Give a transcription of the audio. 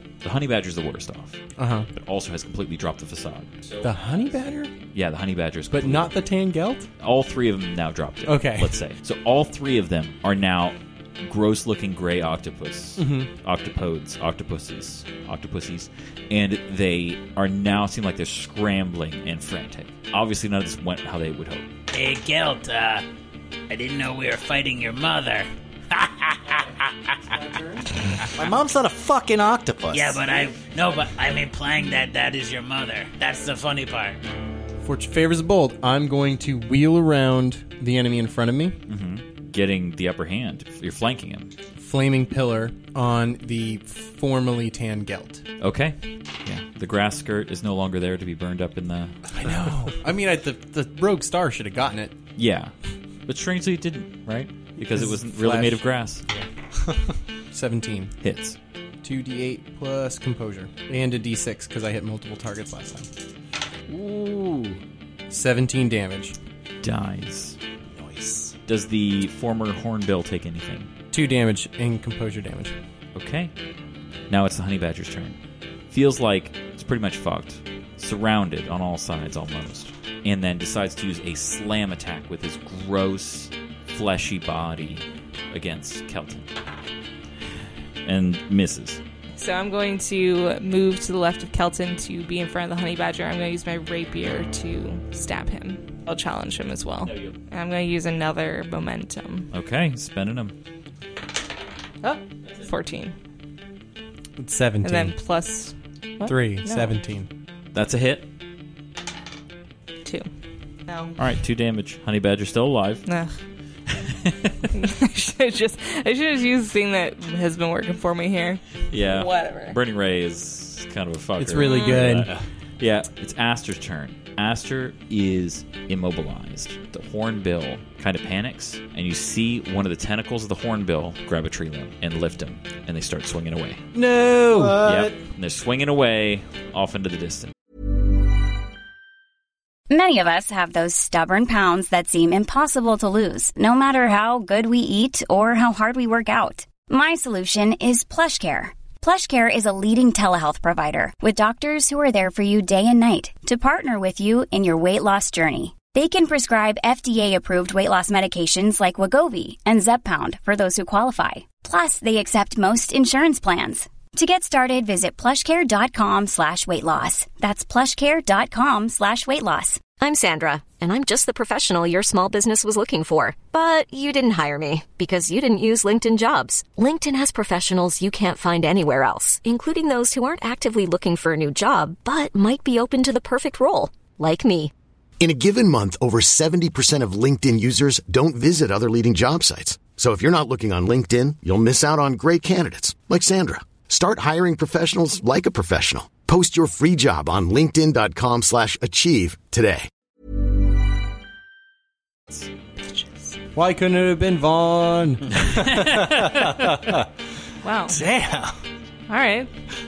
The honey badger's the worst off, Uh huh. but also has completely dropped the facade. The honey badger, Yeah, the honey badger's but not the tan gelt. all three of them now dropped it. Okay. Let's say. So all three of them are now gross looking gray octopus. Mm-hmm. Octopodes, octopuses, octopuses. And they are now seem like they're scrambling and frantic. Obviously none of this went how they would hope. Hey, Gelt, uh, I didn't know we were fighting your mother. My mom's not a fucking octopus. Yeah, but I no, but I'm implying that that is your mother. That's the funny part. Fortune favors the bold. I'm going to wheel around the enemy in front of me. Mm-hmm. Getting the upper hand. You're flanking him. Flaming pillar on the formerly tan gelt. Okay. Yeah. The grass skirt is no longer there to be burned up in the I know. I mean, I, the the rogue star should have gotten it. Yeah. But strangely, it didn't, right? Because it Because wasn't it's really flesh. made of grass. Seventeen. Hits. 2d8 plus composure and a d6 because I hit multiple targets last time. Ooh. 17 damage. Dies. Does the former hornbill take anything? 2 damage and composure damage. Okay. Now it's the honey badger's turn. Feels like it's pretty much fucked. Surrounded on all sides almost. And then decides to use a slam attack with his gross, fleshy body against Kelton. And misses. So I'm going to move to the left of Kelton to be in front of the honey badger. I'm going to use my rapier to stab him. I'll challenge him as well. And I'm going to use another momentum. Okay, spending them. Oh, 14. It's 17. And then plus what? 3, No, 17. That's a hit. 2. No. All right, two damage. Honey Badger still alive. Ugh. I should have just I should have used the thing that has been working for me here. Yeah. Whatever. Burning Ray is kind of a fucker. It's really good. Yeah, it's Aster's turn. Aster is immobilized. The hornbill kind of panics, and you see one of the tentacles of the hornbill grab a tree limb and lift him, and they start swinging away. No! Yep. And they're swinging away off into the distance. Many of us have those stubborn pounds that seem impossible to lose, no matter how good we eat or how hard we work out. My solution is PlushCare. PlushCare is a leading telehealth provider with doctors who are there for you day and night to partner with you in your weight loss journey. They can prescribe FDA-approved weight loss medications like Wagovi and Zepbound for those who qualify. Plus, they accept most insurance plans. To get started, visit plushcare.com slash weight loss. That's plushcare.com slash weight loss. I'm Sandra, and I'm just the professional your small business was looking for. But you didn't hire me because you didn't use LinkedIn jobs. LinkedIn has professionals you can't find anywhere else, including those who aren't actively looking for a new job but might be open to the perfect role, like me. In a given month, over 70% of LinkedIn users don't visit other leading job sites. So if you're not looking on LinkedIn, you'll miss out on great candidates like Sandra. Start hiring professionals like a professional. Post your free job on linkedin.com/achieve slash achieve today. Why couldn't it have been Vaughn? Wow. Damn. All right.